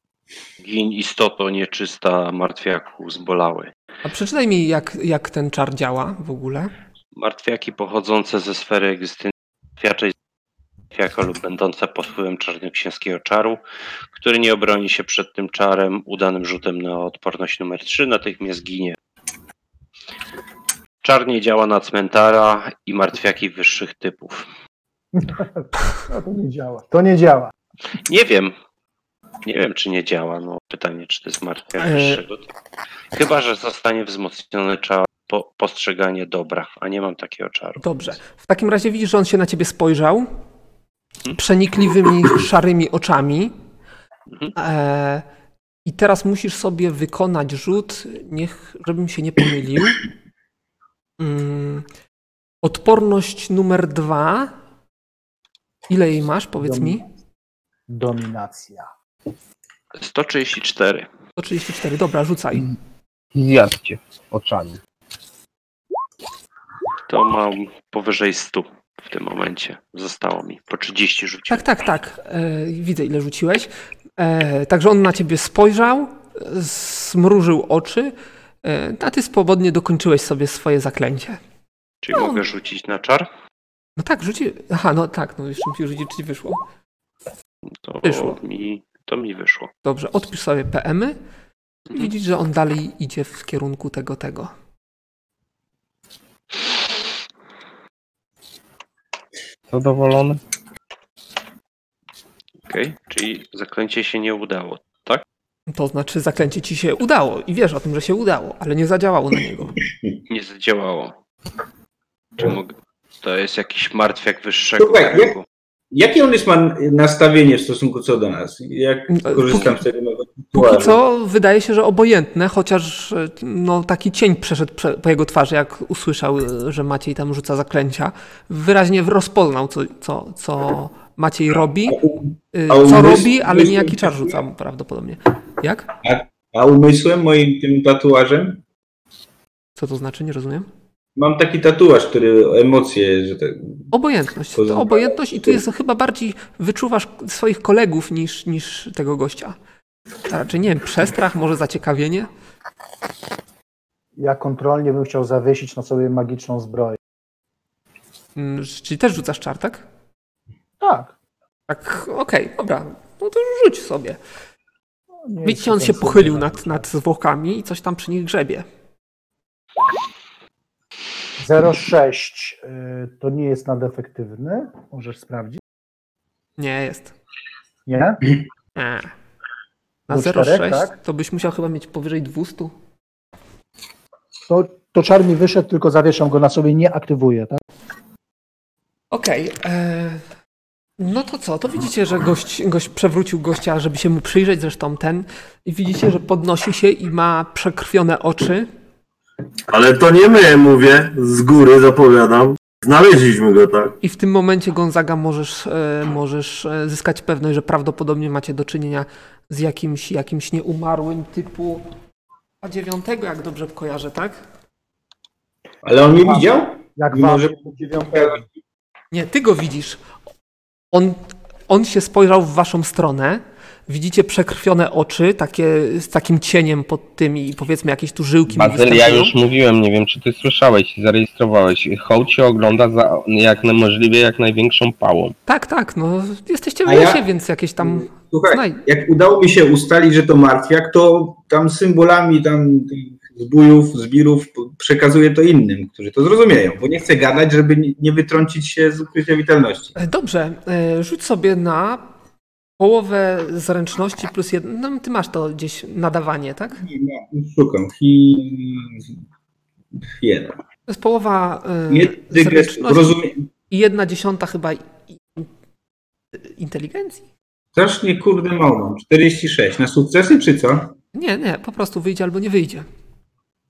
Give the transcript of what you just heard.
Gin istoto nieczysta martwiaku zbolały. A przeczytaj mi, jak, jak ten czar działa w ogóle. Martwiaki pochodzące ze sfery egzystencji martwiaczej martwiaka lub będące pod wpływem czarnoksięskiego czaru, który nie obroni się przed tym czarem udanym rzutem na odporność numer 3, natychmiast ginie. Czar nie działa na cmentara i martwiaki wyższych typów. No to nie działa. To nie działa. Nie wiem. Nie wiem, czy nie działa. No, pytanie, czy to jest martwiak E. wyższego. typu. Chyba, że zostanie wzmocniony czar po postrzeganie dobra, a nie mam takiego czaru. Dobrze. W takim razie widzisz, że on się na ciebie spojrzał przenikliwymi, szarymi oczami. Mhm. E, I teraz musisz sobie wykonać rzut, niech, żebym się nie pomylił. Mm, odporność numer dwa. Ile jej masz, powiedz mi? Dominacja. 134. 134, dobra, rzucaj. Zjadźcie oczami. To mam powyżej 100 w tym momencie. Zostało mi. Po 30 rzuciłem. Tak, tak, tak. E, widzę, ile rzuciłeś. E, także on na ciebie spojrzał, e, zmrużył oczy, e, a ty swobodnie dokończyłeś sobie swoje zaklęcie. Czyli no. mogę rzucić na czar? No tak, rzuci. Aha, no tak, no jeszcze mi rzucić ci wyszło. To Wyszło. mi, to mi wyszło. Dobrze, odpisz sobie PM-y. i Widzisz, że on dalej idzie w kierunku tego, tego. Zadowolony? Okej, czyli zaklęcie się nie udało. To znaczy, zaklęcie ci się udało i wiesz o tym, że się udało, ale nie zadziałało na niego. Nie zadziałało. Czy Tak. mogę... To jest jakiś martwiak wyższego Słuchaj, jak- typu. Jakie on jest ma nastawienie w stosunku co do nas? Jak E, korzystam z tego nowego Póki tuaru? co wydaje się, że obojętne, chociaż e, no, taki cień przeszedł prze, po jego twarzy, jak usłyszał, e, że Maciej tam rzuca zaklęcia. Wyraźnie rozpoznał, co, co, co Maciej robi, e, A umysł- co robi, ale umysł- nie jaki czar rzuca mu prawdopodobnie. Jak? A umysłem moim tym tatuażem? Co to znaczy? Nie rozumiem. Mam taki tatuaż, który emocje, że tak, Obojętność. To Porządku. obojętność i tu jest chyba bardziej wyczuwasz swoich kolegów niż, niż tego gościa. A Raczej nie wiem, przestrach, może zaciekawienie? Ja kontrolnie bym chciał zawiesić na sobie magiczną zbroję. Mm, Czyli też rzucasz czar, tak? Tak. Tak, okej, dobra. No to rzuć sobie. No, Nie Widzicie, on jestem się sensu- pochylił nad, nad zwłokami i coś tam przy nich grzebie. 06 y, to nie jest nadefektywny. Możesz sprawdzić. Nie jest. Nie? Nie. Na Do czterech, 0,6 tak? to byś musiał chyba mieć powyżej 200. To, to czar mi wyszedł, tylko zawieszam go na sobie, nie aktywuję, tak? Okej. e, No to co? To widzicie, że gość, gość przewrócił gościa, żeby się mu przyjrzeć, zresztą ten. I widzicie, że podnosi się i ma przekrwione oczy. Ale to nie my, mówię, z góry zapowiadam. Znaleźliśmy go, tak? I w tym momencie, Gonzaga, możesz, e, możesz e, zyskać pewność, że prawdopodobnie macie do czynienia z jakimś, jakimś nieumarłym typu A9, jak dobrze kojarzę, tak? Ale on mnie widział? Jak Mimo, wam że Nie, ty go widzisz. On, on się spojrzał w waszą stronę. Widzicie przekrwione oczy, takie z takim cieniem pod tymi, powiedzmy, jakieś tu żyłki. mu Bazyl, ja występują. już mówiłem, nie wiem czy ty słyszałeś, zarejestrowałeś. Hołd się ogląda za jak na- możliwie jak największą pałą. Tak, tak, no jesteście w A ja- lesie, więc jakieś tam... Słuchaj, Znaj... jak udało mi się ustalić, że to martwiak, to tam symbolami tam tych zbójów, zbirów przekazuję to innym, którzy to zrozumieją, bo nie chcę gadać, żeby nie- nie wytrącić się z ukrycia witalności. E, Dobrze, e, rzuć sobie na Połowę zręczności plus jeden. No, ty masz to gdzieś nadawanie, tak? Nie, Szukam. Hi... Jeden. To jest połowa e, Nie dygres, zręczności rozumiem. i jedna dziesiąta chyba i- i- inteligencji? Strasznie kurde mało mam. 46. Na sukcesy czy co? Nie, nie, po prostu wyjdzie albo nie wyjdzie.